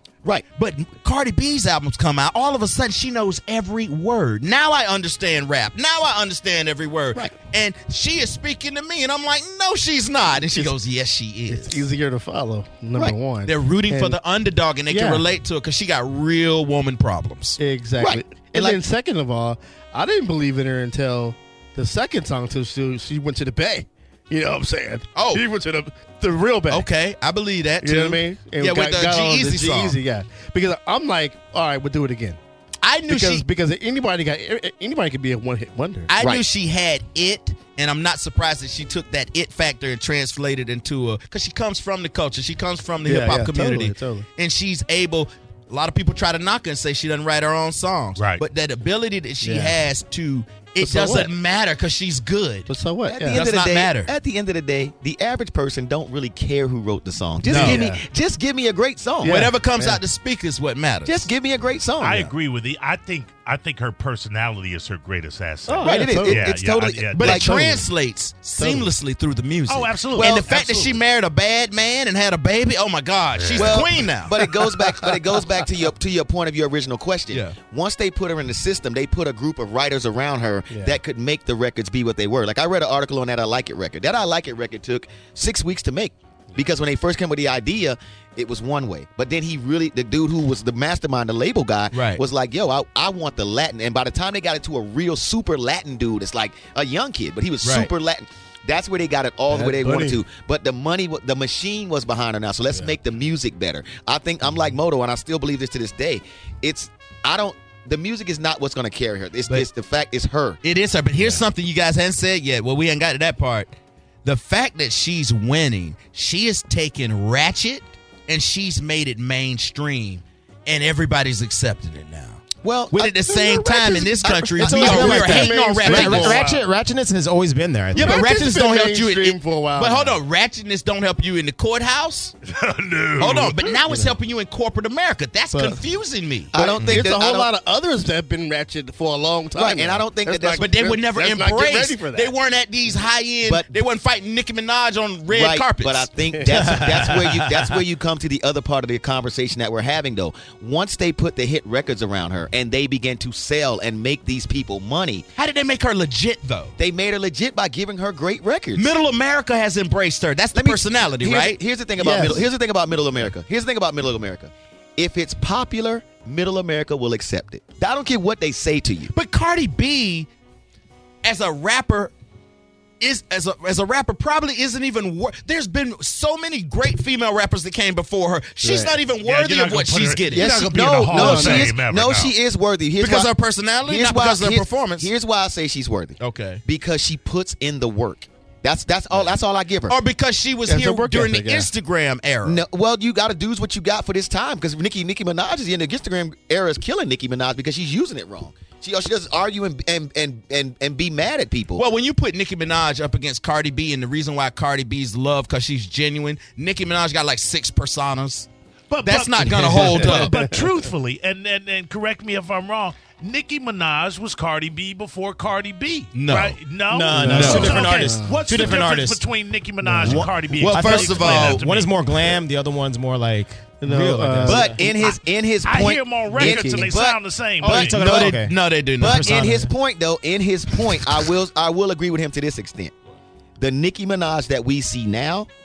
Right. But Cardi B's albums come out. All of a sudden, she knows every word. Now I understand rap. Now I understand every word. Right. And she is speaking to me, and I'm like, no, she's not. And she goes, yes, she It's is. easier to follow. Number Right. one, They're rooting for And- the underdog, and they Yeah. can relate to it because she got real woman problems. exactly. Right. And, And like- then second of all, I didn't believe in her until the second song until she, she went to the bay. You know what I'm saying? Oh. she went to the the real bay. Okay, I believe that too. You know what I mean? And yeah, got- with the got on G Easy song. G-Eazy, yeah. Because I'm like, all right, we'll do it again. I knew Because she. because anybody got anybody could be a one hit wonder. I knew Right. she had it, and I'm not surprised that she took that it factor and translated into a because she comes from the culture, she comes from the Yeah, hip hop yeah, community, totally, totally. and she's able. A lot of people try to knock her and say she doesn't write her own songs, Right. But that ability that she Yeah. has to, it so doesn't what? matter because she's good. but so At what? the Yeah. end Does of the not day, matter. at the end of the day, the average person don't really care who wrote the song. Just No. give me, Yeah. just give me a great song. Yeah. Whatever comes yeah. out the speaker is what matters. Just give me a great song. I agree with you. I think I think her personality is her greatest asset. Oh, Right, yeah, it is. totally. It- Yeah, it's yeah, I- totally. yeah, But like, it translates seamlessly through the music. Oh, absolutely. And the Well, fact that she absolutely. married a bad man and had a baby, oh my God, she's Well, the queen now. But it goes back. But it goes back to your to your point of your original question. Yeah. Once they put her in the system, they put a group of writers around her Yeah. that could make the records be what they were. Like I read an article on that I Like It record. That I Like It record took six weeks to make because when they first came with the idea. It was one way, but then he really, the dude who was the mastermind, the label guy, Right. was like, "Yo, I, I want the Latin." And by the time they got it to a real super Latin dude, it's like a young kid, but he was Right. super Latin. That's where they got it all the Bad way they wanted Bunny. to. But the money, wa- the machine was behind her now. So let's make the music better. I think I'm like Moto, and I still believe this to this day. It's I don't. The music is not what's going to carry her. It's, But- it's the fact. It's her. It is her. But here's something you guys haven't said yet. Well, we ain't got to that part. The fact that she's winning, she is taking Ratchet and she's made it mainstream, and everybody's accepting it now. Well, When I- at the same time in this country, it's we always are, been we like are that. hating on Ra- Ratchet. ra- Ratchet- ratchet, ratchetness has always been there. I think. yeah, but Ratchet's ratchetness been don't help you. mainstream for a while but hold now. on, ratchetness don't help you in the courthouse. no. Hold on, but now it's helping you in corporate America. That's But- confusing me. I don't think There's that, a I whole don't- lot of others that have been ratchet for a long time. Right, and now. I don't think that that's- but they would never let's not get embrace. ready for that. They weren't at these high end. But- they weren't fighting Nicki Minaj on red right, carpets. But I think that's that's where you that's where you come to the other part of the conversation that we're having though. Once they put the hit records around her and they began to sell and make these people money, How did they make her legit though? they made her legit by giving her great records. Middle America has embraced her. That's the Let me- personality, here's- right? Here's the thing about Yes. middle. Here's the thing about Middle America. Here's the thing about Middle America. If it's popular, Middle America will accept it. I don't care what they say to you. but Cardi B, as a rapper, is as a as a rapper probably isn't even. Wor- There's been so many great female rappers that came before her. She's Right. not even Yeah, worthy you're not of gonna what put she's her- getting. you're not Yes, gonna be in no, the Hall no, of she Fame is. ever, no, no. she is worthy. Here's Because why- her personality, here's not because of her here's- performance. Here's why I say she's worthy. Okay. Because she puts in the work. That's that's all. That's all I give her. or because she was As a here work during ethic, the yeah. Instagram era. No, well, you got to do what you got for this time because Nicki Nicki Minaj is in the Instagram era is killing Nicki Minaj because she's using it wrong. She all she does is argue and and and and, and be mad at people. Well, when you put Nicki Minaj up against Cardi B, and the reason why Cardi B's loved because she's genuine, Nicki Minaj got like six personas. But That's but- not gonna hold but- up. But truthfully, and, and and correct me if I'm wrong, Nicki Minaj was Cardi B before Cardi B. No. right? no, No, no, So, two different okay, artists. What's Two the different difference artists. between Nicki Minaj and Cardi B? Well, Explain- first of explain all, that to One me. is more glam, the other one's more like No, real. I uh, guess. But in his in his I point, hear them on records in- and they but- sound the same. Oh, to you're me. talking No, about they- okay. No, they do not. But in persona. his point, though, in his point, I will I will agree with him to this extent. The Nicki Minaj that we see now